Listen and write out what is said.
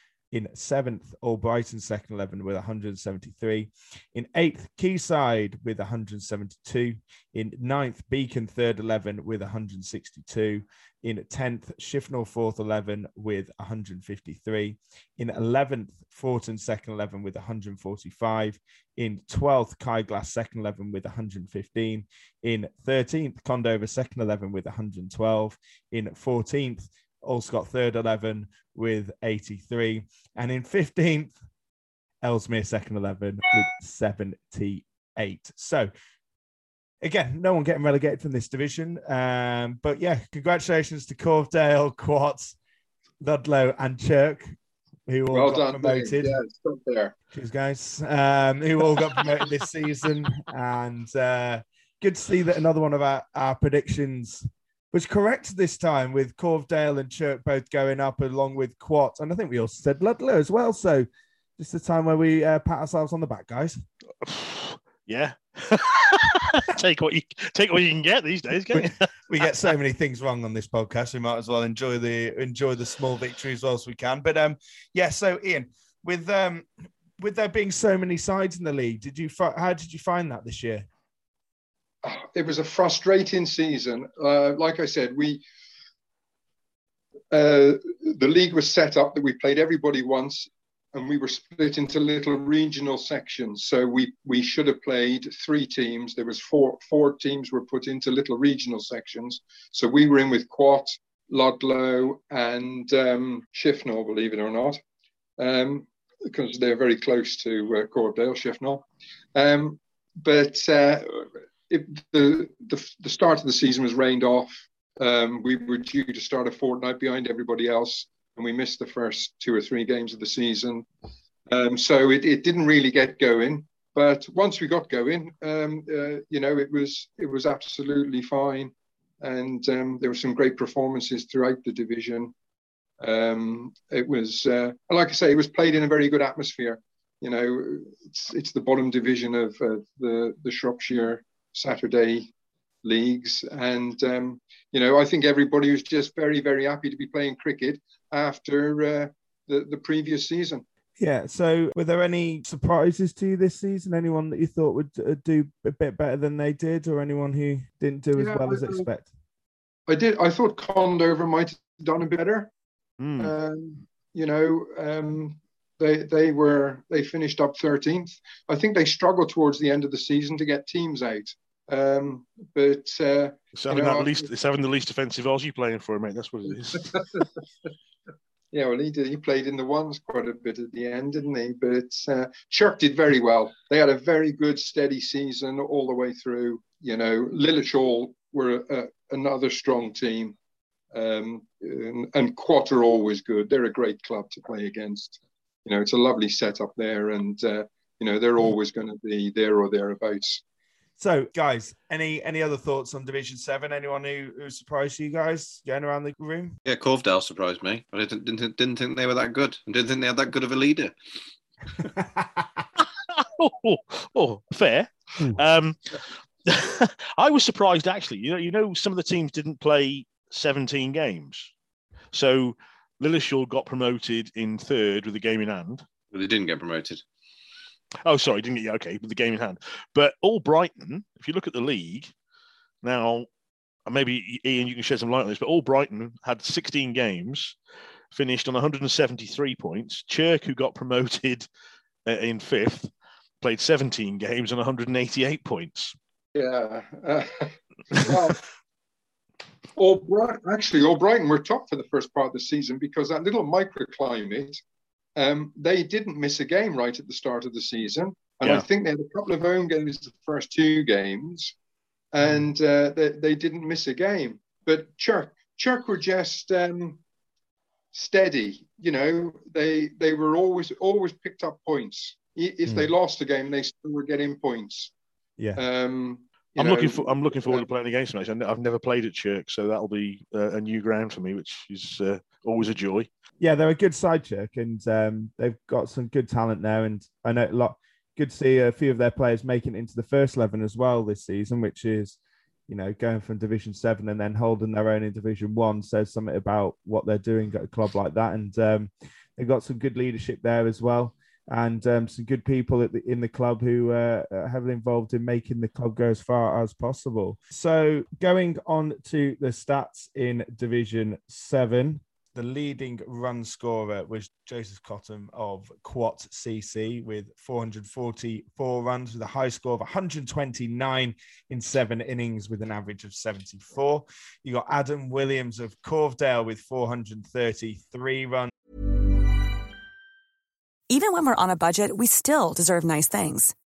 In seventh, Albrighton second 11 with 173. In eighth, Quayside with 172. In ninth, Beacon third 11 with 162. In 10th, Shifnal fourth 11 with 153. In 11th, Forton second 11 with 145. In 12th, Kai Glass second 11 with 115. In 13th, Condover second 11 with 112. In 14th, Allscott third 11 with 83. And in 15th, Ellesmere second 11 with 78. So, again, no one getting relegated from this division. Um, but yeah, congratulations to Corvedale, Quartz, Ludlow, and Chirk, who all well got done, promoted. Yeah, stop there. Cheers, guys. Um, who all got promoted this season. And uh, good to see that another one of our, our predictions was correct this time with Corvedale and Chirk both going up along with Quatt. And I think we also said Ludlow as well. So just the time where we uh, pat ourselves on the back, guys. Yeah. take what you take what you can get these days, we, we, get so many things wrong on this podcast. We might as well enjoy the enjoy the small victories as we can. But um, yeah. So Ian, with um, with there being so many sides in the league, did you how did you find that this year? It was a frustrating season. Uh, like I said, we uh, the league was set up that we played everybody once, and we were split into little regional sections. So we we should have played three teams. There was four four teams were put into little regional sections. So we were in with Quatt, Ludlow, and um, Shifnal, believe it or not, um, because they're very close to uh, Corvedale, Shifnal. Um, but uh, it, the, the, the start of the season was rained off. Um, we were due to start a fortnight behind everybody else, and we missed the first two or three games of the season. Um, so it, it didn't really get going. But once we got going, um, uh, you know, it was it was absolutely fine, and um, there were some great performances throughout the division. Um, it was, uh, like I say, it was played in a very good atmosphere. You know, it's it's the bottom division of uh, the the Shropshire Saturday leagues. And, um, you know, I think everybody was just very, very happy to be playing cricket after uh, the, the previous season. Yeah. So, were there any surprises to you this season? Anyone that you thought would uh, do a bit better than they did, or anyone who didn't do yeah, as well as expected? I did. I thought Condover might have done a better. Mm. Um, you know, um, they they were they finished up 13th. I think they struggled towards the end of the season to get teams out. Um, but uh, it's having, know, least, it's having the least offensive Aussie playing for him, mate. That's what it is. yeah, well, he did. He played in the ones quite a bit at the end, didn't he? But uh, Chirk did very well. They had a very good, steady season all the way through. You know, Lilleshall were a, a, another strong team, um, and, and Quatt are always good. They're a great club to play against. You know, it's a lovely setup there, and uh, you know they're always going to be there or thereabouts. So, guys, any any other thoughts on Division Seven? Anyone who, who surprised you guys going around the room? Yeah, Corvedale surprised me. I didn't, didn't didn't think they were that good. I didn't think they had that good of a leader. oh, oh, fair. Hmm. Um, I was surprised actually. You know, you know, some of the teams didn't play 17 games, so Lilleshall got promoted in third with a game in hand. But they didn't get promoted. Oh, sorry, didn't get you. okay with the game in hand. But Albrighton, if you look at the league now, maybe Ian, you can shed some light on this. But Albrighton had 16 games, finished on 173 points. Chirk, who got promoted uh, in fifth, played 17 games on 188 points. Yeah. Uh, well, or actually, Albrighton were top for the first part of the season because that little microclimate, um, they didn't miss a game right at the start of the season, and yeah. I think they had a couple of home games the first two games, and uh, they, they didn't miss a game. But Chirk, Chirk were just um, steady. You know, they they were always always picked up points. If mm. they lost a game, they still were getting points. Yeah. Um, I'm know, looking for I'm looking forward uh, to playing against them. I've never played at Chirk, so that'll be uh, a new ground for me, which is uh, always a joy. Yeah, they're a good side Chirk, and um, they've got some good talent there. And I know a lot. Good to see a few of their players making it into the first eleven as well this season, which is, you know, going from Division Seven and then holding their own in Division One says something about what they're doing at a club like that. And um, they've got some good leadership there as well and um, some good people the, in the club who uh, are heavily involved in making the club go as far as possible. So, going on to the stats in Division 7, the leading run scorer was Joseph Cotton of Quatt CC with 444 runs with a high score of 129 in seven innings with an average of 74. You got Adam Williams of Corvedale with 433 runs even when we're on a budget, we still deserve nice things.